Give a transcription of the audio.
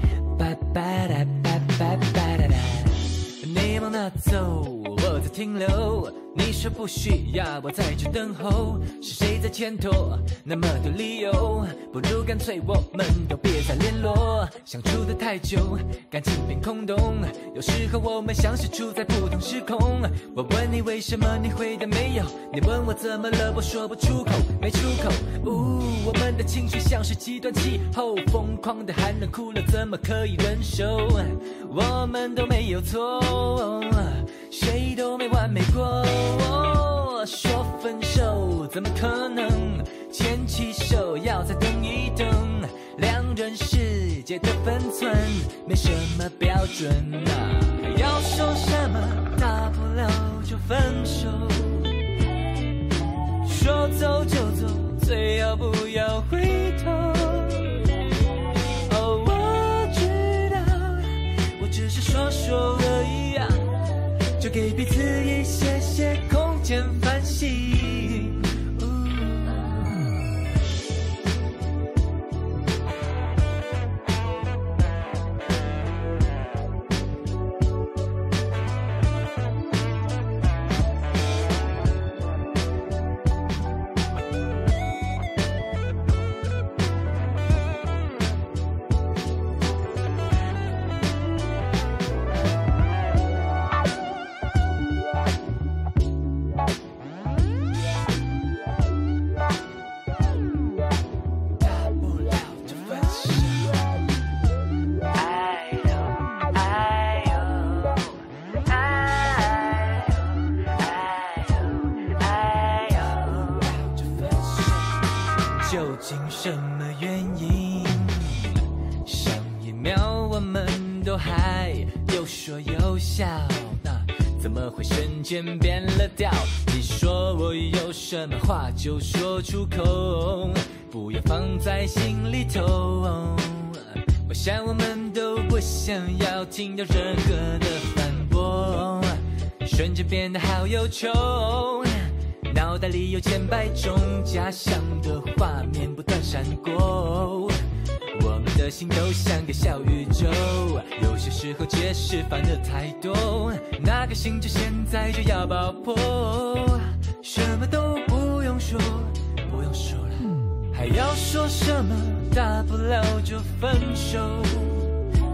巴巴啦巴巴巴啦啦，你往哪走？我在停留。你说不需要，我在这等候。是谁在牵拖？那么多理由，不如干脆我们都别再联络。相处的太久，感情变空洞。有时候我们像是处在不同时空。我问你为什么，你回答没有。你问我怎么了，我说不出口，没出口。呜、我们的情绪像是极端气候，疯狂的喊冷哭了，怎么可以忍受？我们都没有错，谁都没完美过。说分手怎么可能？牵起手要再等一等，两人世界的分寸没什么标准啊，还要说什么？大不了就分手。说走就走，最好不要回头。哦，我知道，我只是说说而已啊，就给彼此一些些空间反省。Oh 大不了就分手。哎呦哎呦哎呦哎呦哎呦，就分手。究竟什么原因？上一秒我们都还有说有笑，那怎么会瞬间变了调？你说我有什么话就说出口，不要放在心里头。我想我们都不想要听到任何的反驳，瞬间变得好忧愁。脑袋里有千百种假想的画面不断闪过，我们的心都像个小宇宙，有些时候解释烦的太多，那个心就现在就要爆破，什么都不用说，不用说了，还要说什么？大不了就分手，